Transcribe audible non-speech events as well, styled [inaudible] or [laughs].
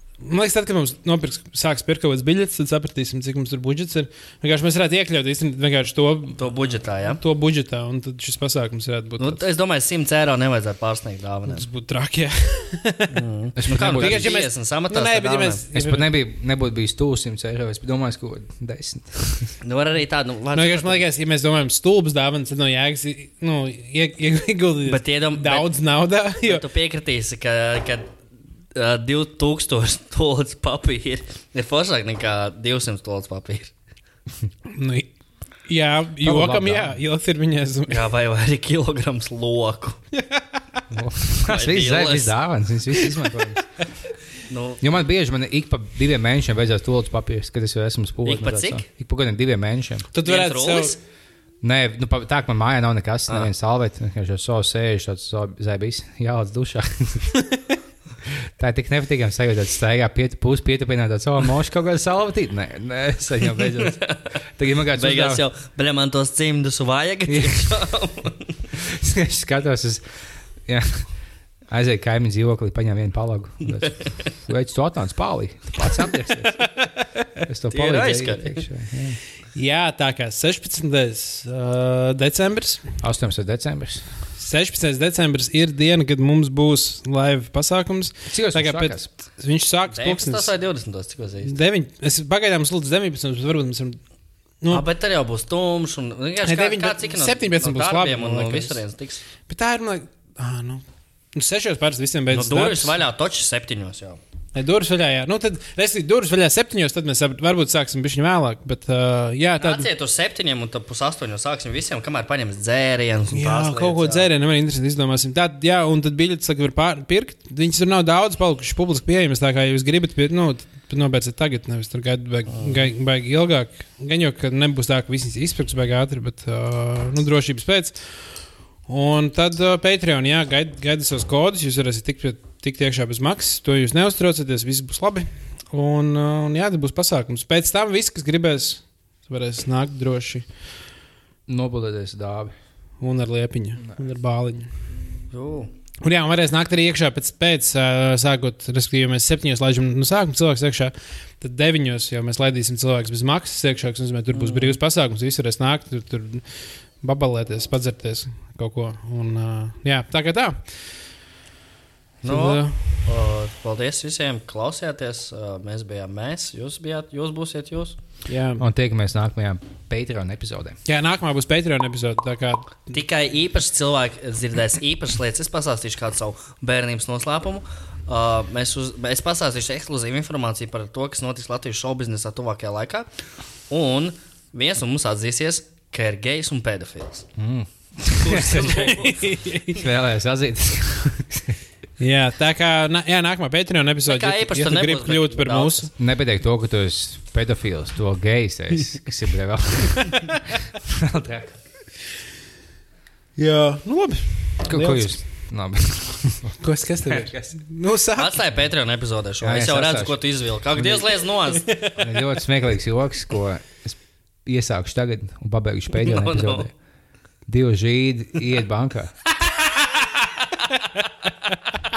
Man liekas, tad, kad mums nopirks, sāks pirkt kaut kādas biļetes, tad sapratīsim, cik mums tur budžets ir. Vienkārši mēs varētu iekļaut īstenībā vienkārši to, To budžetā, jā. to budžetā, un tad šis pasākums varētu būt. Nu, Nu, es domāju, 100 eiro nevajadzētu pārsniegt dāvanām. tas būtu traki. jā. Es pat, Kādu nebūtu, Mm. Nu tikai Vienkārši, ja mēs- mēs esam samatā? Nu, nē, bet ja mēs- es pat nebiju, nebūtu bijis 200 eiro. Es domāju, ka kaut kāda 10. Nu, var arī tādu, nu, Nu, labi. vienkārši, man liekas, ja mēs domājam, stulbs dāvāns, tad no jēgas i- nu, ie- ie- ieguldīt Bet iedom- daudz naudā. Jo, Tu piekritīsi, ka, ka ā, [laughs] 2000 tolus papīra ir foršāk nekā 200 tolus papīra. nu, jā, jokam, labi jā, ilgs ir viņa aizdomā. Jā, vai, vai arī kilograms loku. Tas viss Vai ir billes? dāvāns. Viņš viss izmantojams. Nu, Jo man bieži man ik pa diviem mēnešiem beidzās tolds papīrs, kad es jau esmu spūlis. Ik pa cik? Ik pa gadiem diviem mēnešiem. Tad Viens varētu rullis? sev, Nē, nu, pa- tā kā man mājā nav nekas, Ah. neviena salvēta. Es jau savu sēžu, tāds savu zēbīs, jālādz [laughs] dušā. tā ir tik nepatīkama sajūta, ka staigā piet, pusi pietupināt ar savu mošu kaut kādu salvētību. Nē, nē, es [laughs] jau beidzot. Tagad man kāds beigās uzdāv- jau, bļa, man tos cimdus vajag. [laughs] es skatos uz. Jā. Aizēju kaimiņu dzīvoklī, paņēmu vienu palagu. [laughs] Veids, to atnāc pāli. Tu Pats apgāzies. Es to Tie ir palīdzēju. aizskari. iepriekš, jā. jā, tā kā 16. Uh, decembris. 18. decembris. 16. decembris ir diena, kad mums būs live pasākums. Cik tas Tā kā sākās? Viņš sākas Tas pulkstenis. vai 20. cik es īsti. 9. Es pagaidām mums lūdzu 19. bet Varbūt mums ir. Nu, Nu. Bet tad jau būs tumšs. Un, nu, vienkārši Nē, kā, deviņi, kā bet cik no, 17 no būs labi, darbiem man un no liekas. visurienes tiks. bet tā ir. man liek- Ā, nu. Nu, Sešos pāris visiem No beidzas. Nu, durvis darbs. vaļā toči septiņos jau. Nē, durvis vaļā. Jā. Nu, tad, respektīvi, durvis vaļā septiņos, tad mēs saprat- varbūt sāksim bišķi vēlāk. Bet, uh, jā, Tad... tad. Atsiet uz septiņiem, un tad pusastoņos sāksim visiem, kamēr paņems dzērienus. un Jā, tās kaut ko lietas, jā. dzērienu man interesanti izdomāsim. Tad, jā, un tad biļetes, saka, var pār- pirkt. Viņas tur nav daudz palikušas publiski pieejamas, tā kā ja jūs gribat pirkt, nu, tad nobeidziet tagad, nevis tur gaidīt, baigi baig ilgāk. Gan jau, ka nebūs tā, ka visas izpirks baigi ātri, bet, uh, nu, drošības pēc. Un tad uh, Patreon, jā, gaid- gaida savus kodus, jūs varēsiet tikt, pie- tikt iekšā bez maksas, to jūs neuztraucieties, viss būs labi. Un, uh, un jā, tad būs pasākums. Pēc tam viss, kas gribēs, varēs nākt droši Nobudēties dāvi. un ar liepiņu, un ar bāliņu. Jū. Un jā, un varēs nākt arī iekšā pēc pēc, ā, sākot, respektīvi, ja mēs septiņos laidām no sākuma cilvēks iekšā, tad deviņos jau mēs laidīsim cilvēks bez maksas iekšā. kas Nozīmē, tur būs brīvs pasākums, visi varēs nākt, tur, tur babalēties, padzerties kaut ko. Un, ā, jā, tā kā tā. Nu, Tad, ā, uh, paldies visiem, klausījāties. Uh, mēs bijām mēs, jūs bijāt, jūs būsiet jūs. jā. Un tiekamies nākamajā Patreon epizodē. jā, nākamā būs Patreon epizode. tā kā Tikai īpaši cilvēki dzirdēs īpašas lietas. Es pastāstīšu kādu savu bērnības noslēpumu. Uh, mēs uz, es pastāstīšu ekskluzīvu informāciju par to, kas notiks Latvijas šovu biznesā tuvākajā laikā. Un viens no mums atzīsies, ka ir gejs un pedofils. Es vēlējos [laughs] atzīt, Jā, tā kā nā, jā, nākamā Patreon epizode, Tā kā ja, īpaši ja tur tu gribi nebūs, bet kļūt par daudz. mūsu, nepateikt to, ka tu esi pedofils, to gejs, esi, kas ir vēl vēl trāk. jā, nu labi. [laughs] Ko, ko jūs? Labi. Kas, kas [laughs] tev ir? Nu, sāk. Atstāja Patreon epizodē šo. Jā, Es es jau redzu, atstāšu. ko tu izvilki. Ak, Dievs, liedz nost! ļoti smieklīgs joks, ko es iesākšu tagad un pabeigšu pēdējā No, no. no, epizodē. No. Divi žīdi iet bankā.